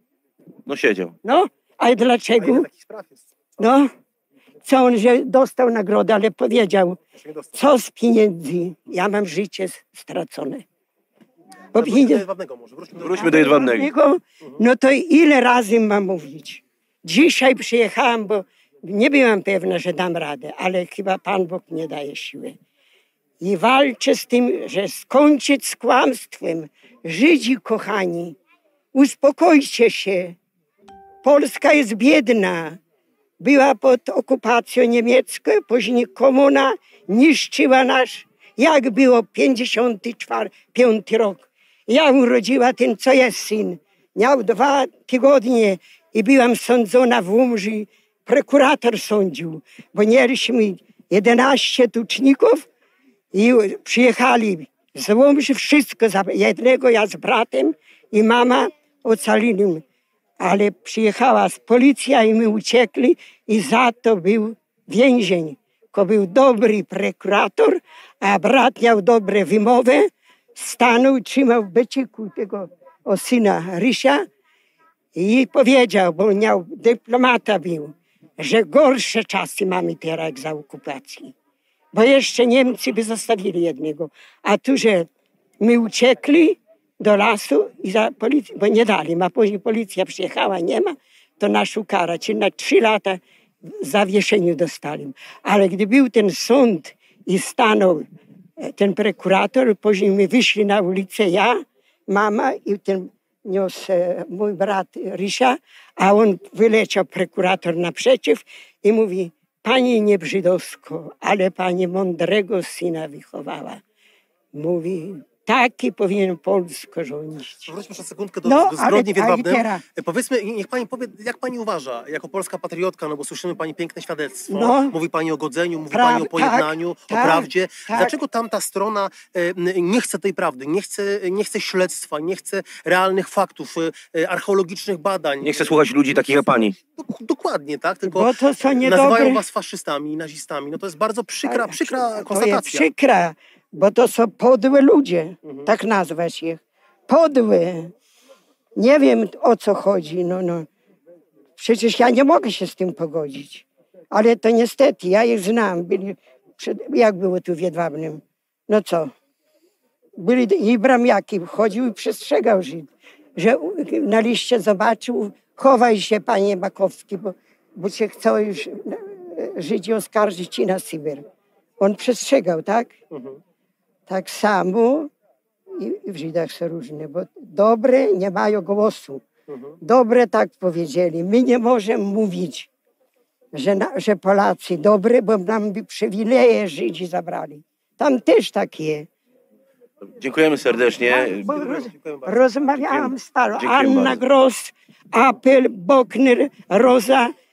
No siedział. No, a A ile dlaczego? No, co on, że dostał nagrodę, ale powiedział, nie co z pieniędzy? Ja mam życie stracone. Bo No, wróćmy do. Jedwabnego może. Wróćmy do Wróćmy do Jedwabnego. Jedwabnego, No to ile razy mam mówić? Dzisiaj przyjechałam, bo nie byłam pewna, że dam radę, ale chyba Pan Bóg nie daje siły. I walczę z tym, że skończyć z kłamstwem. Żydzi kochani, uspokójcie się. Polska jest biedna. Była pod okupacją niemiecką, później komuna niszczyła nasz, jak było 54, 5 rok. Ja urodziła ten, co jest syn. Miał dwa tygodnie i byłam sądzona w Łomży. Prokurator sądził, bo mieliśmy 11 tuczników i przyjechali z Łomży, wszystko, jednego ja z bratem i mama ocalili. Ale przyjechała z policja i my uciekli i za to był więzień. To był dobry prokurator, a brat miał dobre wymowy, stanął, trzymał w beciku tego o syna Rysia i powiedział, bo miał dyplomata był, że gorsze czasy mamy teraz jak za okupacji. Bo jeszcze Niemcy by zostawili jednego. A tu, że my uciekli do lasu i za policję, bo nie dali, a później policja przyjechała, nie ma, to nas ukara. Czyli na trzy lata zawieszeniu dostali. Ale gdy był ten sąd i stanął ten prokurator, później my wyszli na ulicę, ja, mama i ten niósł e, mój brat Rysia, a on wyleciał prokurator naprzeciw i mówi, pani nie brzydowsko, ale pani mądrego syna wychowała. Mówi, Taki powinien Polską rządzić. Wróćmy jeszcze sekundkę do, No, do zbrodni teraz- Powiedzmy, niech pani powie, jak pani uważa, jako polska patriotka, no bo słyszymy pani piękne świadectwo, No. mówi pani o godzeniu, mówi Pra- pani o pojednaniu, tak, o prawdzie. tak. Dlaczego tamta strona e, nie chce tej prawdy, nie chce, nie chce śledztwa, nie chce realnych faktów, e, e, archeologicznych badań? Nie chcę słuchać ludzi takich jak pani. Dok- Dokładnie, tak? Tylko Bo to są nazywają was faszystami i nazistami. No to jest bardzo przykra, Tak, przykra To jest konstatacja. przykra, bo to są podłe ludzie, Mhm. tak nazwać ich. Podłe. Nie wiem o co chodzi. No, no. Przecież ja nie mogę się z tym pogodzić. Ale to niestety, ja ich znam. Byli jak było tu w Jedwabnym? No co? Byli i bramiaki, chodził i przestrzegał Żyd, że na liście zobaczył, chowaj się panie Makowski, bo, bo cię chcą już e, Żydzi oskarżyć ci na Sybir. On przestrzegał, tak? Mhm. Tak samo i w Żydach są różne, bo dobre nie mają głosu. Mhm. Dobre tak powiedzieli. My nie możemy mówić, że, na, że Polacy dobre, bo nam by przywileje Żydzi zabrali. Tam też tak jest. Dziękujemy serdecznie. Bo roz, rozmawiałam z. Dziękuję Anna bardzo. Gross, Apel, Bokner, Roza,